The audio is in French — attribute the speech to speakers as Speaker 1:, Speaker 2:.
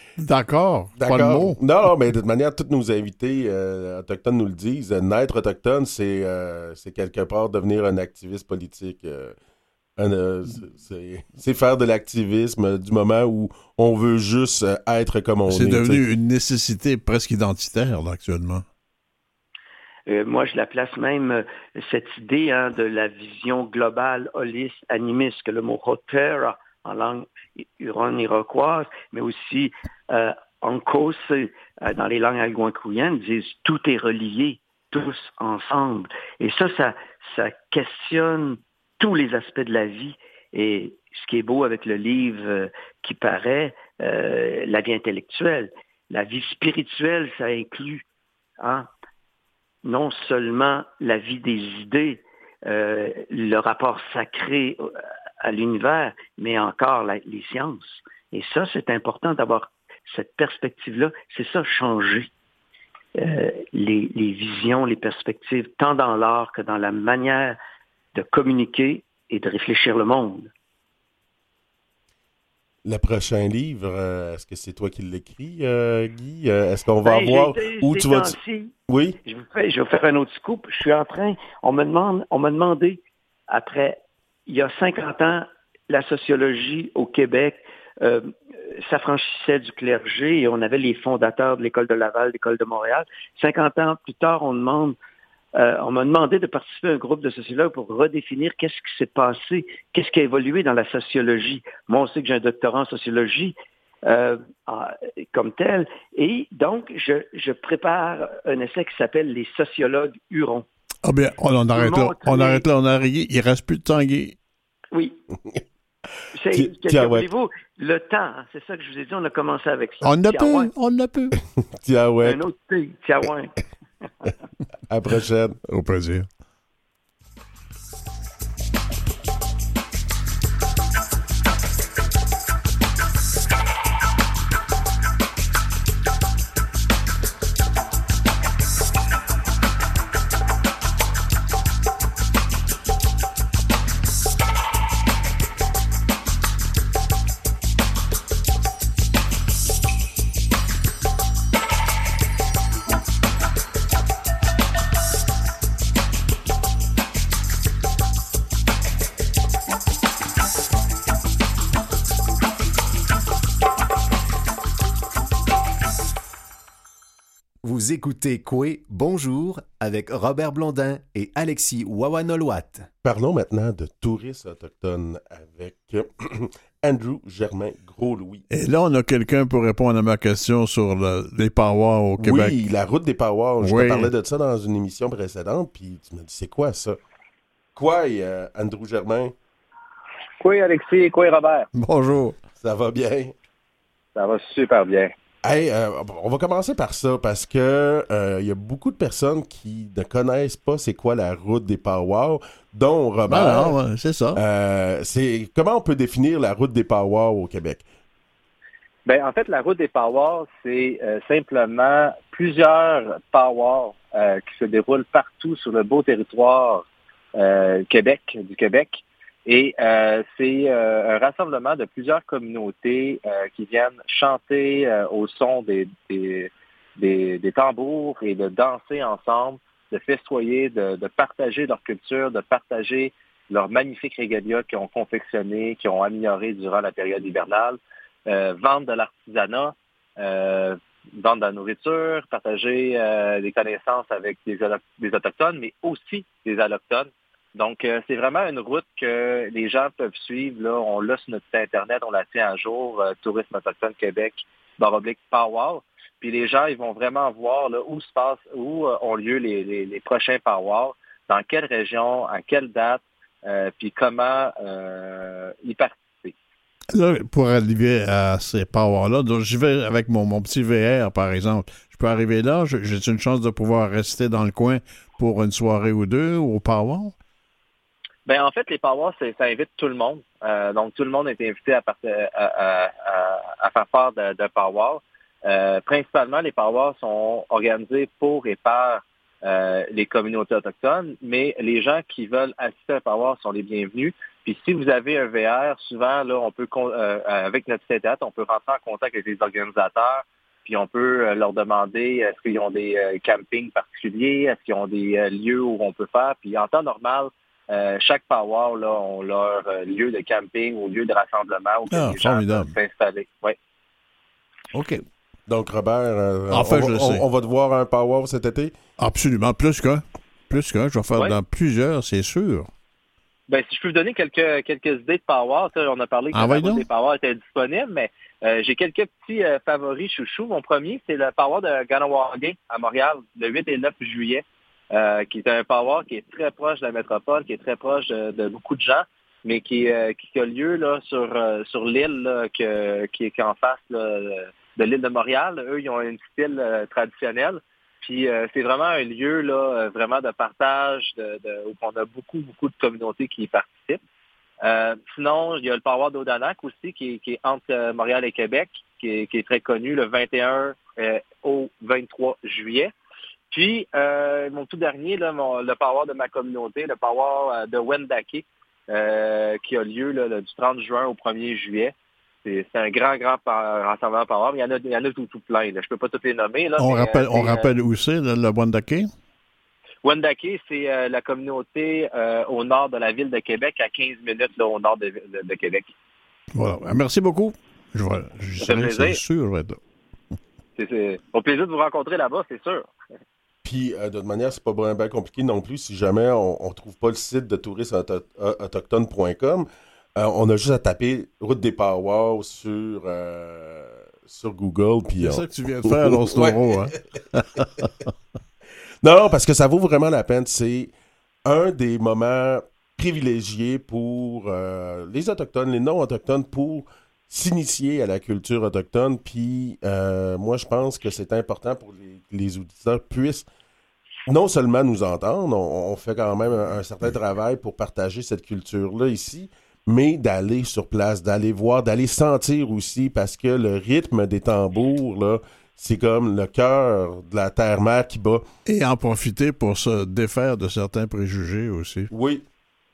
Speaker 1: D'accord, pas Non,
Speaker 2: non, mais de toute manière, tous nos invités euh, autochtones nous le disent. Naître autochtone, c'est euh, quelque part devenir un activiste politique. Euh, euh, c'est faire de l'activisme du moment où on veut juste euh, être comme on est.
Speaker 1: C'est devenu une nécessité presque identitaire actuellement.
Speaker 3: Euh, moi, je la place même, cette idée hein, de la vision globale, holiste, animiste, que le mot hoter en langue huron-iroquoise, mais aussi en cause dans les langues algonquines, disent tout est relié, tous ensemble. Et ça, ça, ça questionne tous les aspects de la vie. Et ce qui est beau avec le livre euh, qui paraît, euh, la vie intellectuelle, la vie spirituelle, ça inclut hein, non seulement la vie des idées, euh, le rapport sacré à l'univers, mais encore les sciences. Et ça, c'est important d'avoir cette perspective-là. C'est ça, changer les, les, visions, les perspectives, tant dans l'art que dans la manière de communiquer et de réfléchir le monde.
Speaker 2: Le prochain livre, euh, est-ce que c'est toi qui l'écris, euh, Guy? Euh, est-ce qu'on va ben, voir où tu vas...
Speaker 3: Oui? Je vais, je vais faire un autre scoop. Je suis en train... On me demande, on m'a demandé, après, il y a 50 ans, la sociologie au Québec s'affranchissait du clergé et on avait les fondateurs de l'École de Laval, de l'École de Montréal. 50 ans plus tard, on demande euh, on m'a demandé de participer à un groupe de sociologues pour redéfinir qu'est-ce qui s'est passé, qu'est-ce qui a évolué dans la sociologie. Moi, on sait que j'ai un doctorat en sociologie euh, comme tel. Et donc, je, prépare un essai qui s'appelle Les sociologues hurons.
Speaker 1: Ah bien, on en arrête là. On arrête là, on a Il reste plus de temps, Guy.
Speaker 3: Oui. C'est, vous le temps, hein, c'est ça que je vous ai dit, on a commencé avec ça.
Speaker 1: On a peu, on a peu.
Speaker 3: Un autre thé,
Speaker 2: à la.
Speaker 1: Au plaisir.
Speaker 4: Écoutez Coué Bonjour avec Robert Blondin et Alexis Wawanolwat.
Speaker 2: Parlons maintenant de touristes autochtones avec Andrew Germain Gros-Louis.
Speaker 1: Et là, on a quelqu'un pour répondre à ma question sur les parois au Québec.
Speaker 2: Oui, la route des parois. Je te parlais de ça dans une émission précédente, puis tu m'as dit, c'est quoi ça? Quoi, euh, Andrew Germain?
Speaker 5: Quoi, Alexis? Quoi, Robert?
Speaker 1: Bonjour.
Speaker 2: Ça va bien?
Speaker 5: Ça va super bien.
Speaker 2: Hey, euh, on va commencer par ça parce que il euh, y a beaucoup de personnes qui ne connaissent pas c'est quoi la route des powwows, dont Robert.
Speaker 1: Ah, c'est ça.
Speaker 2: Euh, c'est comment on peut définir la route des powwows au Québec?
Speaker 5: Ben en fait, la route des powwows, c'est simplement plusieurs powwows qui se déroulent partout sur le beau territoire Québec du Québec et euh, c'est euh, un rassemblement de plusieurs communautés euh, qui viennent chanter au son des, des, des, tambours et de danser ensemble, de festoyer, de, de, partager leur culture, de partager leurs magnifiques régalia qu'ils ont confectionnés, qui ont amélioré durant la période hivernale, vendre de l'artisanat, vendre de la nourriture, partager des connaissances avec des, des Autochtones, mais aussi des Allochtones Donc, euh, c'est vraiment une route que les gens peuvent suivre. Là, on l'a sur notre site Internet, on la tient à jour, euh, Tourisme autochtone Québec, baroblique Power. Puis les gens, ils vont vraiment voir où se passe, où euh, ont lieu les, les, prochains Power, dans quelle région, à quelle date, puis comment y participer.
Speaker 1: Là, pour arriver à ces donc j'y vais avec mon, mon petit VR, par exemple. Je peux arriver là, j'ai une chance de pouvoir rester dans le coin pour une soirée ou deux au Power?
Speaker 5: Ben en fait, les powwows, ça invite tout le monde. Euh, donc, tout le monde est invité à, à, à, faire part de, de. Euh, principalement, les powwows sont organisés pour et par euh, les communautés autochtones, mais les gens qui veulent assister à un powwow sont les bienvenus. Puis si vous avez un VR, souvent, là, on peut avec notre site on peut rentrer en contact avec les organisateurs, puis on peut leur demander est-ce qu'ils ont des campings particuliers, est-ce qu'ils ont des lieux où on peut faire. Puis en temps normal, euh, chaque power là, ont leur euh, lieu de camping ou lieu de rassemblement où ah, les gens peuvent s'installer. Oui.
Speaker 1: OK.
Speaker 2: Donc, Robert, euh, on, va, devoir un power cet été?
Speaker 1: Absolument. Plus qu'un. Plus qu'un. Je vais faire dans plusieurs, c'est sûr.
Speaker 5: Ben, si je peux vous donner quelques, quelques idées de power, on a parlé que ah, les power étaient disponibles, mais j'ai quelques petits favoris chouchous. Mon premier, c'est le power de Ganawagé à Montréal, le 8 et 9 juillet. Euh, qui est un power qui est très proche de la métropole, qui est très proche de, beaucoup de gens, mais qui, euh, qui a lieu là, sur, euh, sur l'île qui, est en face de l'île de Montréal. Eux, ils ont un style traditionnel. Puis c'est vraiment un lieu là, vraiment de partage, de, où on a beaucoup, beaucoup de communautés qui y participent. sinon, il y a le Power d'Odanak aussi, qui, est entre Montréal et Québec, qui est, qui est, très connu le 21 au 23 juillet. Puis, euh, mon tout dernier, là, le power de ma communauté, le power euh, de Wendake, euh, qui a lieu du 30 juin au 1er juillet. C'est un grand, grand rassemblement power. Il y en a, il y en a tout, tout plein. Je ne peux pas tous les nommer.
Speaker 1: on rappelle, on rappelle où c'est, le Wendake?
Speaker 5: Wendake, c'est la communauté au nord de la ville de Québec, à 15 minutes au nord de, Québec.
Speaker 1: Voilà. Merci beaucoup. Je, je, sûr, je vais être
Speaker 5: C'est au plaisir de vous rencontrer là-bas, c'est sûr.
Speaker 2: Puis, euh, de toute manière, c'est pas bien, compliqué non plus si jamais on ne trouve pas le site de tourismeautochtone.com. Euh, on a juste à taper Route des Powwows sur, euh, sur Google.
Speaker 1: C'est ça que tu viens de faire, dans ce hein?
Speaker 2: non, parce que ça vaut vraiment la peine. C'est un des moments privilégiés pour les Autochtones, les non-Autochtones, pour s'initier à la culture autochtone. Puis euh, moi, je pense que c'est important pour les, les, auditeurs puissent non seulement nous entendre, on, fait quand même un, certain travail pour partager cette culture-là ici, mais d'aller sur place, d'aller voir, d'aller sentir aussi, parce que le rythme des tambours, là, c'est comme le cœur de la terre-mère qui bat.
Speaker 1: Et en profiter pour se défaire de certains préjugés aussi.
Speaker 2: Oui.